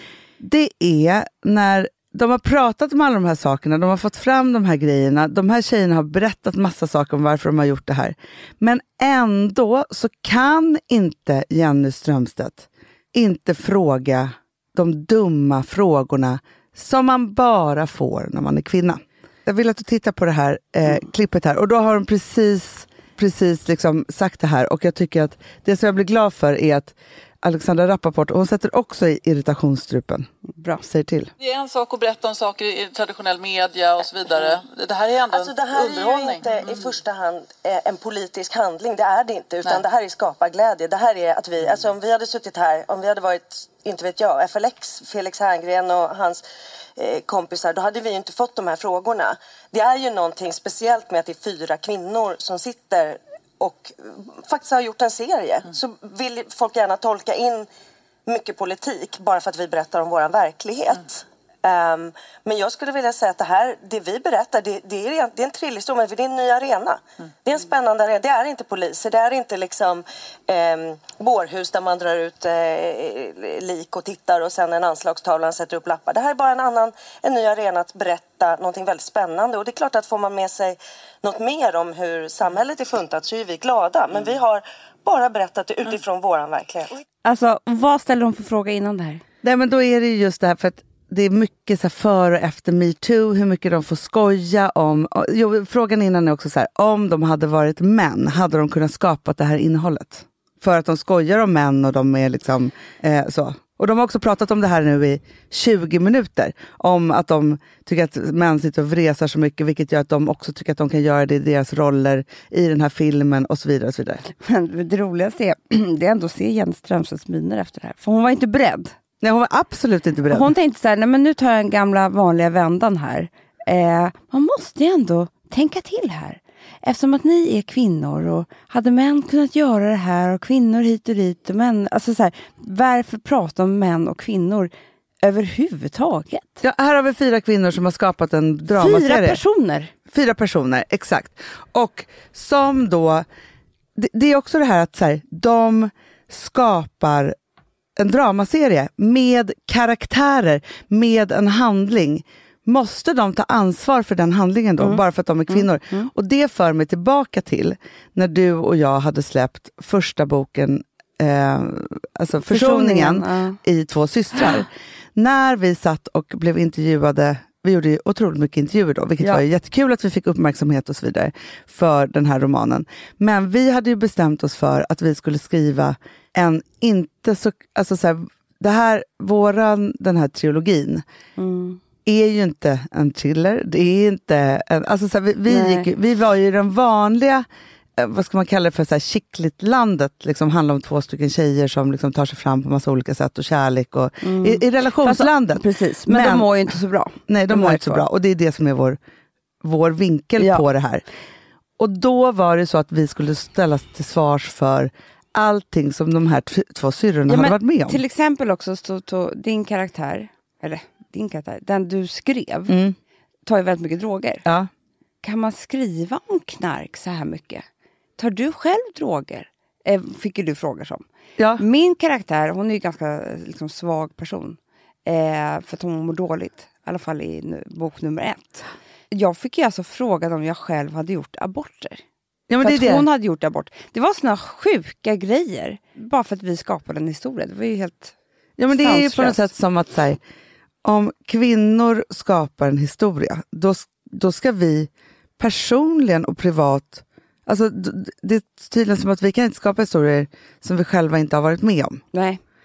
Det är när de har pratat om alla de här sakerna, de har fått fram de här grejerna, de här tjejerna har berättat massa saker om varför de har gjort det här. Men ändå så kan inte Jenny Strömstedt inte fråga de dumma frågorna som man bara får när man är kvinna. Jag vill att du tittar på det här eh, klippet här och då har de precis, precis liksom sagt det här och jag tycker att det som jag blir glad för är att Alexandra Rappaport, hon sätter också i irritationsstrupen. Bra. Säger till. Det är en sak att berätta om saker i traditionell media och så vidare. Det här är ändå Alltså det här är ju underhållning. inte i första hand eh, en politisk handling, det är det inte. Utan det här är skaparglädje. Det här är att vi, alltså om vi hade suttit här, om vi hade varit, inte vet jag, FLX, Felix Herngren och hans eh, kompisar, då hade vi ju inte fått de här frågorna. Det är ju någonting speciellt med att det är fyra kvinnor som sitter och eh, faktiskt har gjort en serie. Så vill folk gärna tolka in mycket politik bara för att vi berättar om vår verklighet. Ehm, men jag skulle vilja säga att det här, det vi berättar, det, det, är, en- det är en thriller för det är en ny arena. Det är en spännande arena. Det är inte poliser, det är inte liksom um, bårhus där man drar ut eh, lik och tittar och sen en anslagstavla och sätter upp lappar. Det här är bara en annan, en ny arena att berätta någonting väldigt spännande. Och det är klart att får man med sig något mer om hur samhället är funtat så är vi glada. Men vi har bara berättat det utifrån våran verklighet. Alltså, vad ställer hon för fråga innan det här? Nej men då är det ju just det här för att det är mycket så här före och efter metoo, hur mycket de får skoja om. och- Jo, frågan innan är också så här, om de hade varit män, hade de kunnat skapa det här innehållet? För att de skojar om män och de är liksom eh, så. Och de har också pratat om det här nu i 20 minuter. Om att de tycker att män sitter och vresar så mycket, vilket gör att de också tycker att de kan göra det i deras roller i den här filmen och så vidare. Och så vidare. Men det roligaste är, det är ändå att se Jenny Strömstedts miner efter det här. För hon var inte beredd. Nej, hon var absolut inte beredd. Hon tänkte så här, nej men nu tar jag den gamla vanliga vändan här. Eh, man måste ju ändå tänka till här. Eftersom att ni är kvinnor och hade män kunnat göra det här och kvinnor hit och dit. Och män, alltså så här, varför prata om män och kvinnor överhuvudtaget? Ja, här har vi fyra kvinnor som har skapat en dramaserie. Fyra personer! Fyra personer, exakt. Och som då, det, det är också det här att så här, de skapar en dramaserie med karaktärer, med en handling. Måste de ta ansvar för den handlingen då, bara för att de är kvinnor? Och det för mig tillbaka till när du och jag hade släppt första boken, eh, alltså Försoningen, Försoningen, i Två systrar. när vi satt och blev intervjuade, vi gjorde ju otroligt mycket intervjuer då, vilket Ja. var ju jättekul att vi fick uppmärksamhet och så vidare för den här romanen. Men vi hade ju bestämt oss för att vi skulle skriva en inte så, alltså så här, det här, våran, den här trilogin är ju inte en thriller, det är inte en, alltså så här, vi, vi, Nej. gick, ju- vi var ju den vanliga eh, vad ska man kalla det för, så här, kittligt landet liksom handlar om två stycken tjejer som liksom tar sig fram på massa olika sätt och kärlek och i, i relationslandet. Mm. Precis, men, de mår ju inte så bra. Nej, de de mår här inte så två. bra. Och det är det som är vår, vår vinkel Ja. på det här. Och då var det så att vi skulle ställas till svars för allting som de här t- två syrrorna hade men varit med om. Till exempel också stod, tog, din karaktär, eller din karaktär, den du skrev, Mm. tar ju väldigt mycket droger. Ja. Kan man skriva om knark så här mycket? Tar du själv droger? Eh, fick ju du frågor som. Ja. Min karaktär, hon är ju ganska eh, liksom, svag person. Eh, för att hon mår dåligt. I alla fall i nu, bok nummer ett. Jag fick ju alltså frågan om jag själv hade gjort aborter. ja, men för det är att det. hon hade gjort abort. Det var såna sjuka grejer. Bara för att vi skapade en historia. Det var ju helt... Ja, men det är ju på något sanslöst. sätt som att så här, om kvinnor skapar en historia, då, s- då ska vi personligen och privat Alltså, d- d- det är tydligen som att vi kan inte skapa historier som vi själva inte har varit med om. Nej.